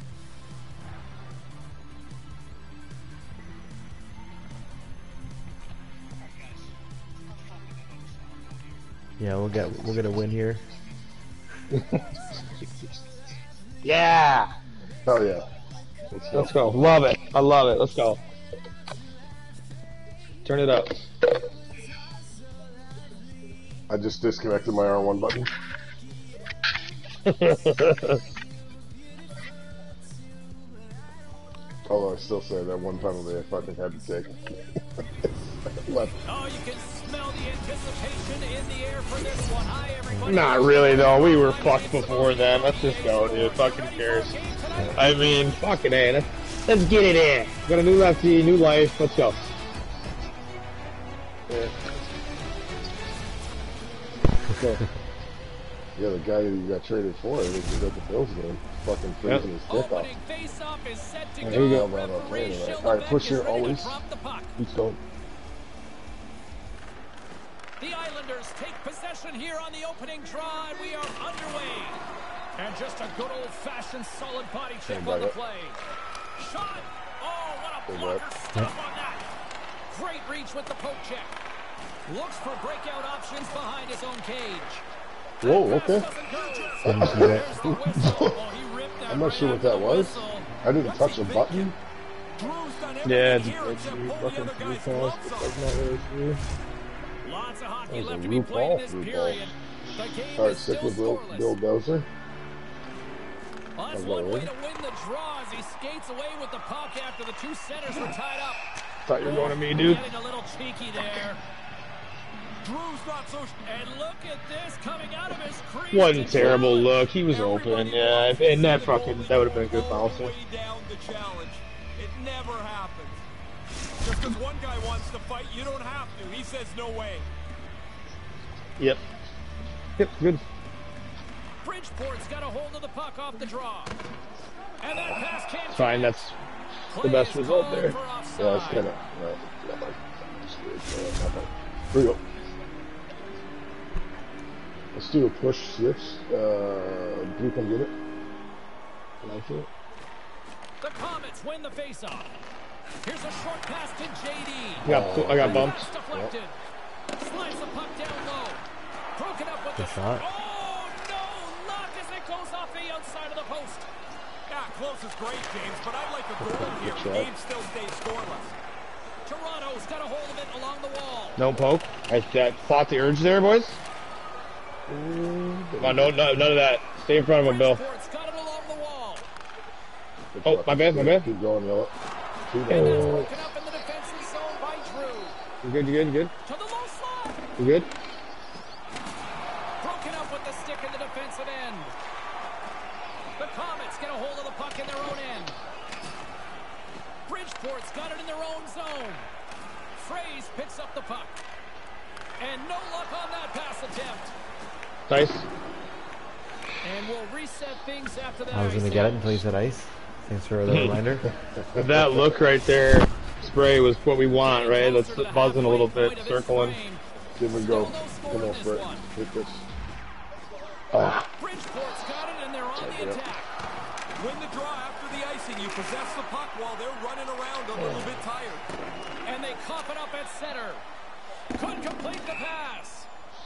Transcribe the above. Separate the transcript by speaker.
Speaker 1: Yeah, we'll get we'll get a win here.
Speaker 2: Yeah!
Speaker 3: Hell yeah. Let's go.
Speaker 2: Let's go. Love it. I love it. Let's go. Turn it up.
Speaker 3: I just disconnected my R1 button. Although I still say that one penalty I fucking had to take. Left.
Speaker 4: You can smell the anticipation in the air for this one. Hi, everybody.
Speaker 2: Not really though. We were fucked before then. Let's just go, dude. Fucking cares. I mean, fucking a. Let's, let's get it in. Got a new lefty, new life. Let's go.
Speaker 3: Yeah. yeah, the guy you got traded for, I think he's at the Bills game. Fucking freezing his dick off.
Speaker 4: Opening face-off is set to
Speaker 3: There
Speaker 4: go.
Speaker 3: you go.
Speaker 4: Referee
Speaker 3: Alright,
Speaker 4: Schillerbeck
Speaker 3: push
Speaker 4: is
Speaker 3: here, always.
Speaker 4: drop the puck.
Speaker 3: He's going.
Speaker 4: The Islanders take possession here on the opening drive. We are underway. And just a good old-fashioned solid body check
Speaker 3: Hey,
Speaker 4: on the play. Shot. Oh, what a
Speaker 3: Hey,
Speaker 4: blocker
Speaker 3: Bucket.
Speaker 4: stop on that. Great reach with the poke check. Looks for breakout options behind his own cage.
Speaker 3: Whoa, okay.
Speaker 1: Didn't see that.
Speaker 4: There's the whistle. Oh, he ripped that
Speaker 3: I'm not
Speaker 4: right
Speaker 3: sure what that was. I didn't
Speaker 4: What's
Speaker 3: touch a button.
Speaker 2: Yeah,
Speaker 4: everything
Speaker 2: it's,
Speaker 4: here
Speaker 2: it's
Speaker 4: except pull the
Speaker 2: fucking
Speaker 4: other
Speaker 2: three
Speaker 4: guy's
Speaker 2: calls.
Speaker 4: gloves
Speaker 2: but
Speaker 4: off.
Speaker 2: That's not really true.
Speaker 4: Lots of hockey
Speaker 3: That was
Speaker 4: left
Speaker 3: a
Speaker 4: to be
Speaker 3: loop
Speaker 4: played in
Speaker 3: ball,
Speaker 4: this
Speaker 3: loop
Speaker 4: period. The game
Speaker 3: Alright,
Speaker 4: is
Speaker 3: stick
Speaker 4: still
Speaker 3: with Bill. Bill Dozer.
Speaker 4: Well, that's
Speaker 3: I'll
Speaker 4: one way
Speaker 3: in.
Speaker 4: to win the draw as he skates away with the puck after the two centers were tied up.
Speaker 2: Thought you were going to me, dude.
Speaker 4: Getting a little cheeky there. Drew's not so. And look at this coming out of his crease.
Speaker 2: Wasn't terrible look. He was open. Yeah, and that fucking that would have been a good bouncer.
Speaker 5: Way down the challenge. It never happens. Just because one guy wants to fight, you don't have to. He says no way.
Speaker 2: Yep. Yep. Good.
Speaker 4: Bridgeport's got a hold of the puck off the draw. And that pass can't
Speaker 2: Fine. That's the best result there.
Speaker 4: for
Speaker 3: Yeah, it's kind of. Not like, just weird, uh, not like- Here we go. Let's do a push switch. Uh, Blue, come get it. Like it.
Speaker 4: The Comets win the faceoff. Here's a short pass to JD.
Speaker 2: I got I got bumped.
Speaker 4: Pass deflected. Slides the puck down low. Broken up with
Speaker 1: Good
Speaker 4: the
Speaker 1: shot.
Speaker 4: Oh no! Luck as it goes off the outside of the post.
Speaker 5: Yeah, close is great, James, but I'd like a goal here. The
Speaker 3: shot.
Speaker 5: game still stays scoreless.
Speaker 4: Toronto's got a hold of it along the wall.
Speaker 2: No poke. I, I fought the urge there, boys. Come on, no, no, none of that. Stay in front of him, Bill.
Speaker 4: Got it along the wall.
Speaker 3: Good
Speaker 2: Oh, my bad, my bad.
Speaker 3: Keep going, yellow. Two
Speaker 4: And
Speaker 3: down.
Speaker 4: that's broken up in the defensive zone by Drew.
Speaker 2: You good? You good? You good?
Speaker 4: To the low slot.
Speaker 2: You good?
Speaker 4: Broken up with the stick in the defensive end. The Comets get a hold of the puck in their own end. Bridgeport's got it in their own zone. Fraze picks up the puck. And no luck on that pass attempt.
Speaker 2: Nice.
Speaker 4: And we'll reset things after that.
Speaker 1: I was gonna get it until you said ice. Thanks for the reminder.
Speaker 2: That look right there, spray was what we want, right? Let's buzzing a little bit, circling.
Speaker 3: Give and go. Come on, Brett. Hit this. Ah,
Speaker 4: Bridgeport's got it, and they're on the attack.
Speaker 5: Win the draw after the icing. You possess the puck while they're running around a little bit tired.
Speaker 4: And they cough it up at center. Couldn't complete the pass.